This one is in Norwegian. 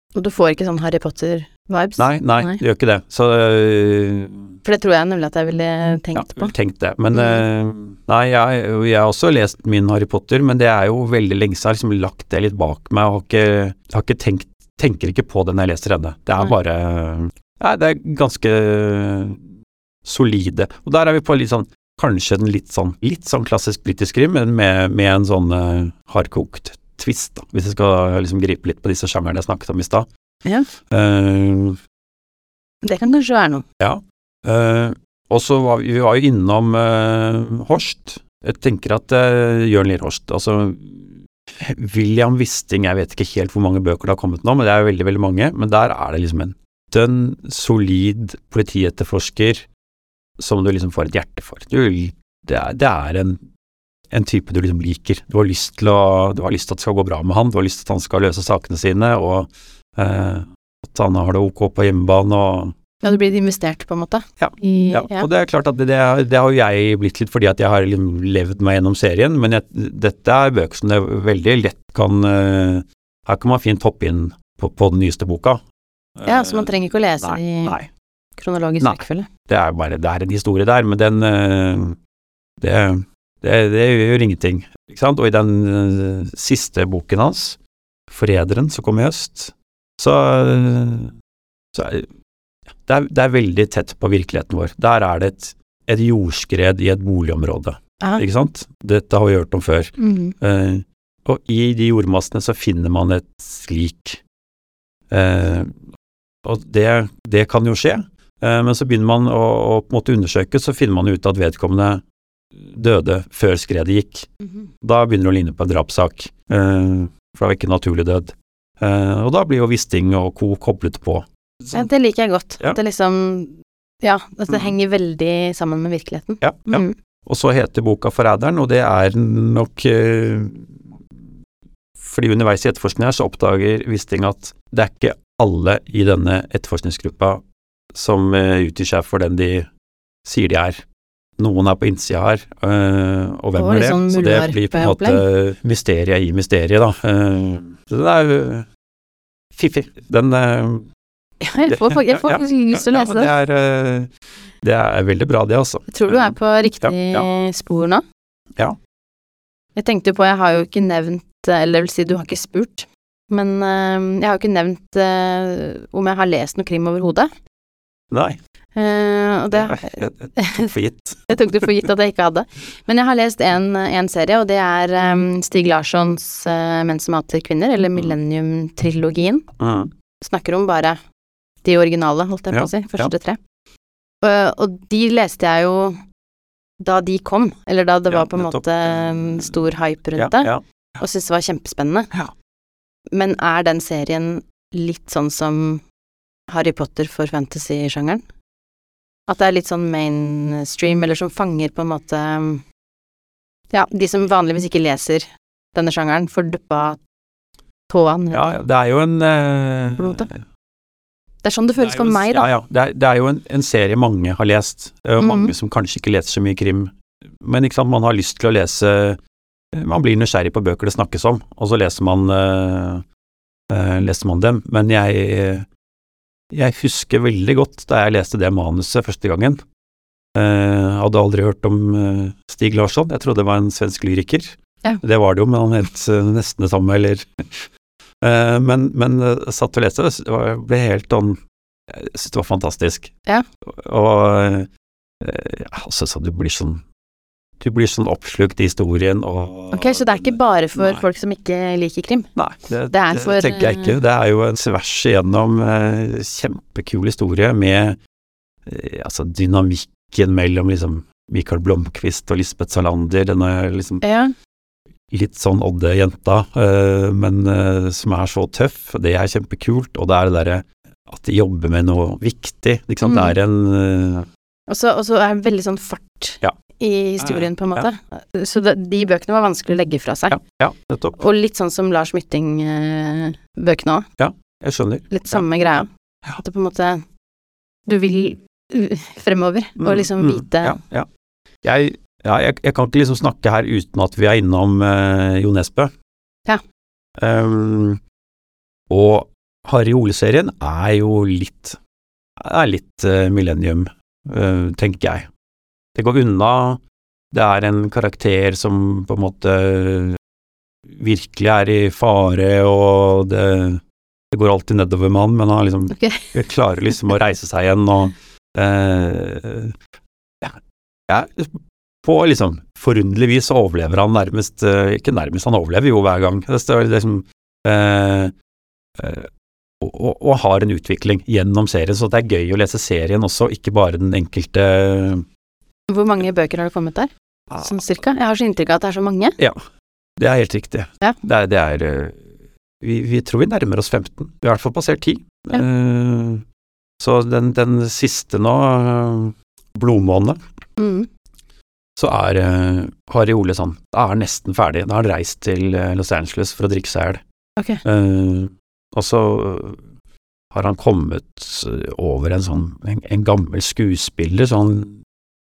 Og du får ikke sånn Harry Potter-vibes? Nei, nei, Nei. du gjør ikke det. Så øh, For det tror jeg nemlig at jeg ville tenkt ja, på. Tenkt det. Men Mm. øh, nei, jeg, jeg har også lest min Harry Potter, men det er jo veldig lenge siden. Jeg har liksom lagt det litt bak meg og har ikke, har ikke tenkt Tenker ikke på det når jeg leser ennå. Det er Nei. bare Nei, det er ganske solide. Og der er vi på litt sånn Kanskje en litt sånn litt sånn klassisk britisk krim, men med, med en sånn uh, hardkokt twist, da, hvis jeg skal liksom gripe litt på disse sjangerne jeg snakket om i stad. Ja. Uh, Det kan kanskje være noe. ja. Uh, og så var vi, var jo innom Horst. Jeg tenker at Jørn Lier Horst Altså, William Wisting, jeg vet ikke helt hvor mange bøker det har kommet nå, men det er jo veldig, veldig mange. Men der er det liksom en dønn, solid politietterforsker som du liksom får et hjerte for. Du, det, er, det er en, en type du liksom liker. Du har lyst til å Du har lyst til at det skal gå bra med han, du har lyst til at han skal løse sakene sine, og eh, at han har det ok på hjemmebane og Ja, du blir investert, på en måte. Ja. I, ja, og det er klart at det, det, har- det har jo jeg blitt litt fordi at jeg har liksom levd meg gjennom serien, men jeg, dette er bøker som det veldig lett kan eh, Her kan man fint hoppe inn på, på den nyeste boka. ja, så man trenger ikke å lese nei, de nei, kronologisk rekkefølge. det er bare Det er en historie der, men den eh, det, det, det gjør ingenting, ikke sant? Og i den eh, siste boken hans, 'Forræderen', som kom i høst, så, så er det, er, det er veldig tett på virkeligheten vår. Der er det et, et jordskred i et boligområde, Aha. ikke sant? Dette har vi hørt om før. Mhm. Eh, og i de jordmassene så finner man et slik. Eh, og det, det kan jo skje, men så begynner man å, å på en måte undersøke, så finner man ut at vedkommende døde før skredet gikk. Mhm. Da begynner det å ligne på en drapssak, eh, for det var ikke naturlig død. Eh, og da blir jo Wisting og co. koblet på. Så, det liker jeg godt. Ja. At det liksom Ja, at det Mhm. henger veldig sammen med virkeligheten. Ja, ja. Mm. Og så heter boka Forræderen, og det er nok eh, Fordi underveis i etterforskningen her så oppdager Wisting at det er ikke alle i denne etterforskningsgruppa som eh, utgir seg for den de sier de er. Noen er på innsida her, eh, og hvem Og er det? sånn så det blir på en måte mysteriet i mysteriet, da. Eh, så det er jo fiffig. Den Ja, jeg får, jeg får Ja, faktisk lyst til å lese den. det. det. Er, det er veldig bra, det, altså. Jeg tror du er på riktig Ja, spor nå. Ja. Jeg tenkte jo på, jeg har jo ikke nevnt, eller det vil si du har ikke spurt, men jeg har jo ikke nevnt om jeg har lest noe krim overhodet. Nei, Uh, det jeg, jeg, jeg tok for gitt. jeg tok det for gitt at jeg ikke hadde. Men jeg har lest en, en serie, og det er um, Stig Larssons uh, Menn som hater kvinner, eller Mm. Millennium-trilogien. Mm. Snakker om bare de originale, holdt jeg på å si, første tre. Uh, og de leste jeg jo da de kom, eller da det Ja, var på en måte um, stor hype rundt Ja, det, ja. og syntes det var kjempespennende. Ja. Men er den serien litt sånn som Harry Potter for fantasy-sjangeren? At det er litt sånn mainstream, eller som fanger på en måte Ja, de som vanligvis ikke leser denne sjangeren, får duppa tåene. ja, det er jo en eh, Blodet. Det er sånn det føles det er for en- meg, da. Ja, ja. Det er, det er jo en, en serie mange har lest, Det og Mhm. mange som kanskje ikke leser så mye krim. Men ikke sant, man har lyst til å lese eh, Man blir nysgjerrig på bøker det snakkes om, og så leser man, eh, eh, leser man dem. Men jeg, jeg husker veldig godt da jeg leste det manuset første gangen. Eh, hadde aldri hørt om eh, Stig Larsson, jeg trodde det var en svensk lyriker. Ja. Det var det jo, men han het eh, nesten det samme, eller Eh, Men, men satt og leste, det var- ble helt sånn Jeg syntes det var fantastisk. Ja. Og eh, ja, altså, så du blir sånn Du blir sånn oppslukt i historien og Ok, så det er ikke bare for Nei. folk som ikke liker krim? Nei, det, Det det for, tenker jeg ikke. eh, Det er jo en svers igjennom eh, kjempekul historie med eh, altså dynamikken mellom liksom Michael Blomkvist og Lisbeth Salander, denne liksom Ja. litt sånn odde jenta, eh, men eh, som er så tøff. Det er kjempekult, og det er det derre at de jobber med noe viktig, ikke sant. Mm. Det er en eh, og så er det veldig sånn fart Ja. I historien, på en måte. Så de bøkene var vanskelig å legge fra seg. Ja, ja nettopp. Og litt sånn som Lars Mytting-bøkene òg. Jeg skjønner. Litt samme greia. Ja. At det på en måte Du vil fremover fremover, og Mm, liksom mm, vite Ja, ja. Jeg, ja, jeg, jeg kan ikke liksom snakke her uten at vi er innom uh, Jo Nesbø. Ja. Um, og Harry Ole-serien er jo litt er litt uh, millennium, uh, tenker jeg. Det går unna, det er en karakter som på en måte virkelig er i fare, og det, det går alltid nedover med han, men han liksom okay. klarer liksom å reise seg igjen og eh, ja, ja, på liksom forunderlig vis overlever han nærmest eh, Ikke nærmest, han overlever jo hver gang. Det står liksom eh, eh, og, og, og har en utvikling gjennom serien, så det er gøy å lese serien også, ikke bare den enkelte Hvor mange bøker har det kommet der? Sånn cirka? Jeg har så inntrykk av at det er så mange. Ja, Det er helt riktig. Ja. Det er, det er eh, vi, vi tror vi nærmer oss 15. Vi har i hvert fall passert 10. Ja. Uh, så den, den siste nå, eh, Blodmåne, Mm. så er uh, Harry Ole sånn er nesten ferdig. Da har han reist til Los Angeles for å drikke seg i hjel. Ok. Uh, og så har han kommet over en sånn en, en gammel skuespiller, så han